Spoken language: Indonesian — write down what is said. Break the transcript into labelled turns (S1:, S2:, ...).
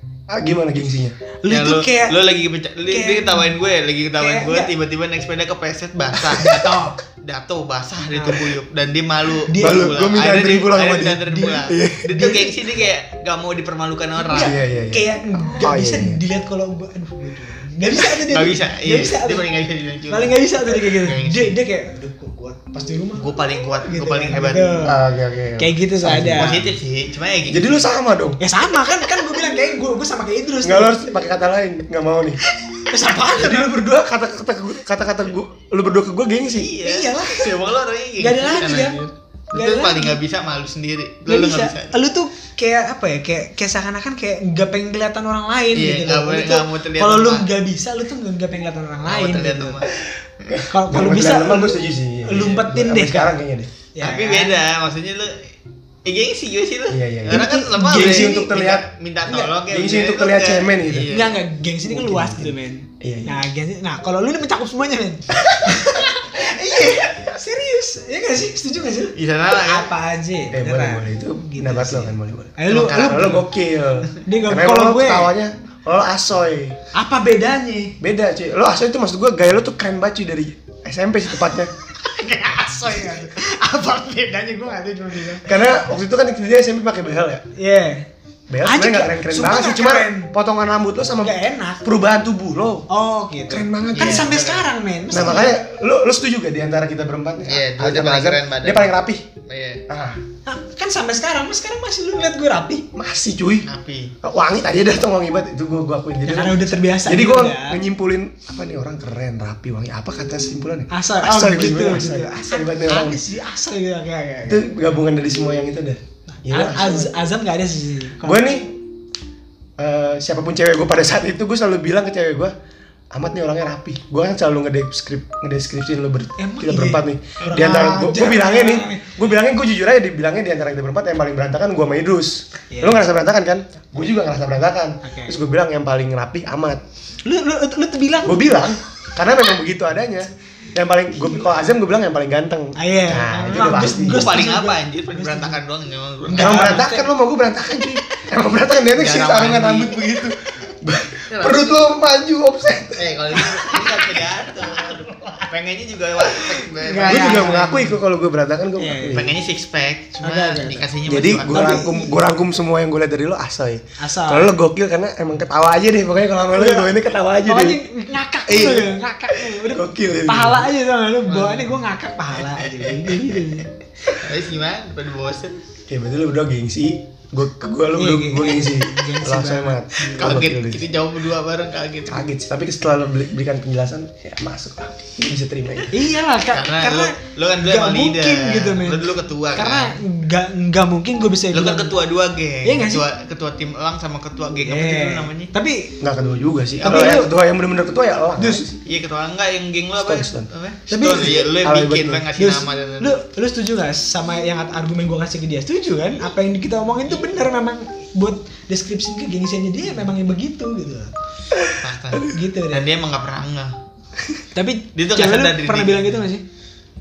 S1: Ah, gimana gengsinya?
S2: lu
S3: Ya,
S2: tuh kayak
S3: lu lagi pecah- lu-
S2: kayak-
S3: dia ketawain gue lagi ketawain
S2: kayak
S3: gue
S2: enggak.
S3: tiba-tiba naik sepeda ke peset basah jatuh jatuh basah dia tuh buyup dan dia malu
S2: Dia-
S3: Baru
S1: Malu,
S3: pulang.
S1: gua minta
S3: Akhirnya
S1: anterin pulang
S3: akhirnya
S1: sama
S3: minta
S1: dia.
S3: anterin
S1: Dia-
S3: pulang.
S1: iya.
S3: dia tuh gengsi dia kayak gak mau dipermalukan orang
S1: Iya, iya, iya.
S2: kayak nggak
S1: Oh,
S2: bisa
S1: iya, iya.
S2: dilihat kalau aduh nggak bisa tuh dia
S3: gak bisa
S2: Nggak
S3: iya
S2: bisa
S3: dia
S2: tuh.
S3: paling gak bisa dibilang juga.
S2: paling nggak bisa tuh dia kayak gitu
S3: Gengsi.
S2: dia dia kayak aduh gua kuat pas di rumah
S3: gue paling kuat
S2: Gitu
S3: gue paling
S2: kan,
S3: hebat
S2: gitu.
S1: Ah, Oke, oke.
S2: kayak gitu tuh ada
S3: positif sih cuma ya gitu
S1: Jadi lu sama dong.
S2: ya sama kan kan gue bilang kayak gue gue sama kayak Idrus
S1: Enggak lo
S2: tuh.
S1: harus pakai kata lain, enggak mau nih.
S2: Terus apaan?
S1: Tadi lu berdua kata-kata kata-kata gua, lu berdua ke gua gengsi.
S3: iya
S2: Iyalah.
S3: siapa lu orangnya kayak
S2: Gak ada
S3: gitu
S2: lagi,
S3: kan,
S2: Dam.
S3: anjir.
S2: Gak
S3: itu
S2: ada
S3: paling
S2: lagi.
S3: gak bisa malu sendiri lu
S2: Gak
S3: lu
S2: bisa.
S3: gak bisa
S2: Lu tuh kayak apa ya? Kayak kayak seakan-akan kayak nggak pengen kelihatan orang lain
S3: Iya,
S2: gitu.
S3: nggak
S2: loh.
S3: boleh-
S2: Lu tuh
S3: nggak mau terlihat
S2: Kalau lu
S3: lemah.
S2: nggak bisa, lu tuh nggak nggak pengen kelihatan orang
S3: Nggak mau
S2: lain.
S3: terlihat
S2: gitu.
S3: lemah.
S2: Kalau Iya, kalau
S1: Gua
S2: bisa,
S1: bilang, emang
S2: lu-
S1: gua setuju sih. Iya,
S2: lu
S1: iya.
S2: umpetin
S1: Sampai
S2: deh.
S1: sekarang kayaknya deh.
S2: ya
S3: tapi
S2: kan?
S3: beda maksudnya lu eh gengsi gue sih lu
S1: Iya, iya, iya.
S3: orang kan lemah
S1: Gengsi
S3: udah
S1: untuk
S3: minta-
S1: terlihat-
S3: minta
S1: Enggak,
S3: tolong ya
S1: gengsi
S3: udah,
S1: untuk
S3: lu
S1: terlihat
S3: enggak.
S1: cemen gitu.
S3: Iya.
S2: Enggak enggak, gengs ini kan
S1: Mungkin,
S2: luas
S1: mungkin.
S2: gitu, men.
S1: Iya, iya.
S2: Nah, gengs nah kalau lu ini mencakup semuanya, men. iya, serius. Iya nggak sih? Setuju nggak sih? lu?
S3: Iya, salah kan?
S2: Apa aja?
S1: Eh, boleh,
S2: beneran.
S1: boleh itu.
S2: Gitu
S1: Pendapat
S2: sih.
S1: lo kan boleh, boleh.
S2: Eh, lu,
S3: Emang
S1: Karena
S2: lu
S1: lo gokil.
S2: Dia nggak-
S1: Karena
S2: kalau
S1: lo
S2: gue-
S1: ketawanya lo asoy.
S2: apa bedanya?
S1: Beda cuy. Lo asoy itu maksud gua gaya lo tuh keren banget cuy dari SMP sih tepatnya.
S2: Kayak asoy ya. Apa bedanya gue nggak tahu cuma bilang.
S1: Karena waktu itu kan dia SMP pakai behel ya.
S2: Iya.
S1: Behel sebenarnya
S2: Anjing,
S1: nggak
S2: ya.
S1: keren-keren
S2: Sumpah
S1: banget sih,
S2: nggak
S1: cuma
S2: keren.
S1: potongan rambut lo sama
S2: Nggak enak.
S1: perubahan tubuh lo.
S2: Oh gitu.
S1: Keren banget.
S2: Kan
S1: Iya.
S2: sampai sekarang men.
S1: Nah makanya lo lo setuju gak di antara kita berempat?
S3: Iya, dia
S1: Azam,
S3: paling
S1: Azam,
S3: keren badan.
S1: Dia paling rapi.
S3: iya
S1: Ah,
S2: Nah, kan sampai sekarang, mas sekarang masih lu ngeliat gue rapi.
S1: masih cuy. Ah,
S3: tapi
S1: Wangi tadi ada tuh wangi banget itu gua gua akuin. Jadi
S2: Ya, karena udah terbiasa.
S1: Jadi gue
S2: udah.
S1: nyimpulin apa nih orang keren, rapi, wangi. Apa kata simpulannya?
S2: asoy, oh,
S1: asoy
S2: gitu,
S1: gitu.
S2: gitu.
S1: Asoy, asoy banget nih orang.
S2: Ada sih asoy gitu kayak kayak.
S1: Itu gabungan dari semua yang itu dah.
S2: Nah,
S1: Gila,
S2: A-
S1: asoy
S2: Az-
S1: banget.
S2: Azam gak ada sih.
S1: Gue nih eh, siapapun cewek gue pada saat itu gue selalu bilang ke cewek gue amat nih orangnya rapi gue kan selalu ngedeskrip ngedeskripsiin lo ber
S2: Emang
S1: kita
S2: iya?
S1: berempat nih
S2: Kurang
S1: di antara gue
S2: ajar.
S1: bilangnya nih gue bilangnya gue jujur aja dibilangnya di antara kita berempat yang paling berantakan gue sama Idrus
S2: Iya.
S1: lo ngerasa berantakan kan gue juga ngerasa berantakan
S2: Oke.
S1: terus gue bilang yang paling rapi amat
S2: Lu lu lu, lu tuh bilang.
S1: gue bilang karena memang begitu adanya yang paling gue kalau Azam gue bilang yang paling ganteng
S2: Ah, iya.
S1: nah itu
S2: Emang
S1: udah pasti
S2: Gua
S3: gue
S2: setuju
S3: paling
S2: juga.
S3: apa anjir paling berantakan doang emang gua.
S2: Enggak.
S1: emang berantakan lo mau gue berantakan cuy emang berantakan dia tuh sih
S3: Jarang
S1: sarungan
S3: mandi.
S1: rambut begitu perut lo maju offset
S3: eh kalau ini ini gak bisa diatur pengennya juga warteg Beb.
S2: Enggak,
S1: gue
S2: iya,
S1: juga
S2: iya.
S1: mengakui kok kalau gue berantakan gue
S2: Iya, iya.
S1: mengakui
S3: pengennya six pack cuma
S2: Agak, agak.
S3: dikasihnya
S1: jadi
S3: masih
S1: gue
S3: warteg.
S1: rangkum gue rangkum semua yang gue lihat dari lo asoy
S2: Asoy.
S1: kalau lo gokil karena emang ketawa aja deh pokoknya kalau sama lo gue ini Iya. ketawa aja
S2: Pokoknya
S1: deh
S2: ngakak
S1: Iya.
S2: lu, ngakak lu. Udah
S1: Gokil, iya.
S2: Pahala aja tuh lu. Bawaannya gue ngakak pahala aja. Gitu.
S3: Terus gimana pada bosen
S1: ya berarti lo berdua gengsi gue gue lo
S2: Iya,
S1: berdua
S2: iya.
S1: gue gengsi
S2: Gengsi
S1: lo asoy
S2: banget.
S1: banget Lo
S3: kaget
S1: gokil, deh.
S3: kita jauh berdua bareng kaget
S1: kaget sih tapi setelah lo beli- berikan penjelasan ya masuk lah Ini bisa terima ini
S2: Iya lah, Kak.
S3: karena, lu,
S2: Karena,
S3: lu kan dulu
S2: nggak
S3: emang leader
S2: mungkin gitu, men.
S3: lu dulu ketua
S2: karena
S3: kan
S2: nggak nggak mungkin gue bisa
S3: lu kan
S2: Eh, bilang-
S3: ketua dua geng
S2: Iya nggak sih?
S3: ketua ketua tim elang sama ketua geng
S2: Iya.
S3: apa sih dulu gitu namanya
S2: Tapi
S1: nggak kedua juga sih
S2: Tapi
S1: kalau
S2: lu-
S1: yang kedua yang benar-benar kedua ya elang
S2: Dus,
S3: iya ketua enggak yang geng lu apa
S1: Stone, Stone.
S3: apa
S2: Tapi-
S3: Stone, iya lu yang
S1: Kalau
S3: bikin
S1: betul.
S3: lu yang ngasih
S2: Dus,
S3: nama dan
S2: lu lu setuju gak sama yang argumen gue kasih ke dia? Setuju kan? Apa yang kita omongin itu bener memang buat deskripsi kegengsiannya dia memang yang begitu gitu.
S3: fakta.
S2: Gitu
S3: dan
S2: deh.
S3: dia emang nggak pernah enggak
S2: Tapi
S3: Dia tuh nggak
S2: cewek lu
S3: sadar diri
S2: pernah
S3: dia.
S2: bilang gitu gak sih?